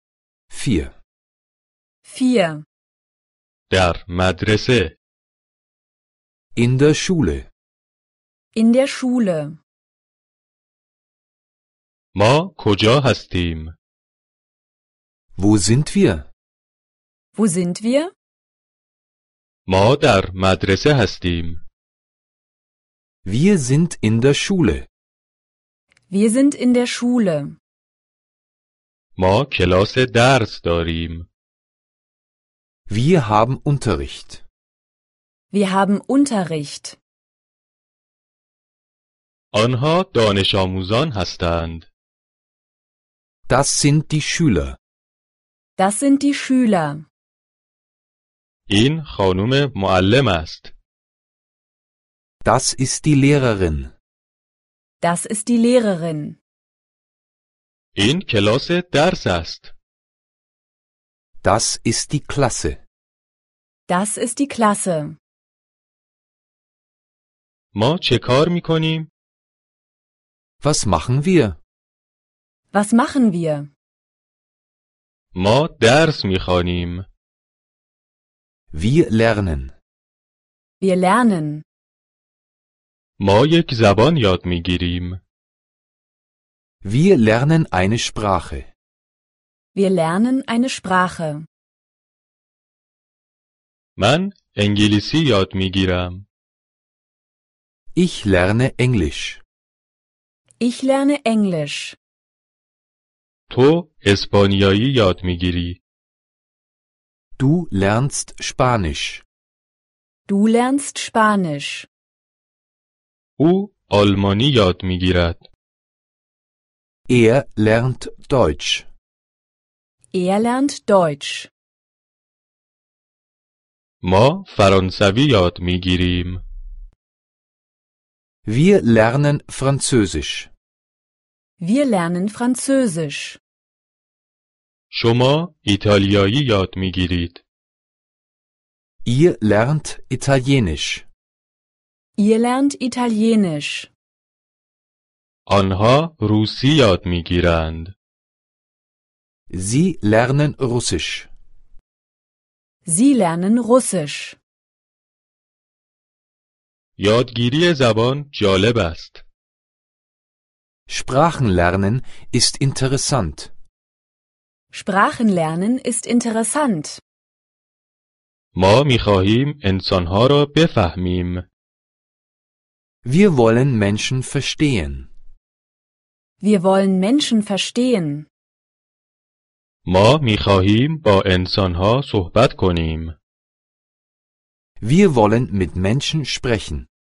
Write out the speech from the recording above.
4. 4. در مدرسه In der Schule. In der Schule. ما کجا هستیم؟ Wo sind wir? Wo sind wir? ما در مدرسه هستیم. Wir sind in der Schule. Wir sind in der Schule. ما کلاس درس داریم. Wir haben Unterricht. Wir haben Unterricht. آنها دانش آموزان هستند. Das sind die Schüler. Das sind die Schüler. این خانم معلم است. Das ist die Lehrerin. Das ist die Lehrerin. این کلاس درس است. Das ist die Klasse. Das ist die Klasse. ما چه کار می کنیم؟ Was machen wir? Was machen wir? ما درس می خوانیم. Wir lernen. Wir lernen. ما یک زبان یاد می گیریم. Wir lernen eine Sprache. Wir lernen eine Sprache. من انگلیسی یاد می گیرم. Ich lerne Englisch. Ich lerne Englisch. تو اسپانیایی یاد می گیری. Du lernst Spanisch. Du lernst Spanisch. او آلمانی یاد می گیرد. Er lernt Deutsch. Er lernt Deutsch. ما فرانسوی یاد می گیریم. Wir lernen Französisch. Wir lernen Französisch. شما ایتالیایی یاد می گیرید. Ihr lernt Italienisch. Ihr lernt Italienisch. آنها روسی یاد می گیرند. Sie lernen Russisch. Sie lernen Russisch. یادگیری زبان جالب است. Sprachen lernen ist interessant. Sprachen lernen ist interessant. ما می خواهیم انسانها را بفهمیم. Wir wollen Menschen verstehen. Wir wollen Menschen verstehen. ما می خواهیم با انسانها صحبت کنیم. Wir wollen mit Menschen sprechen.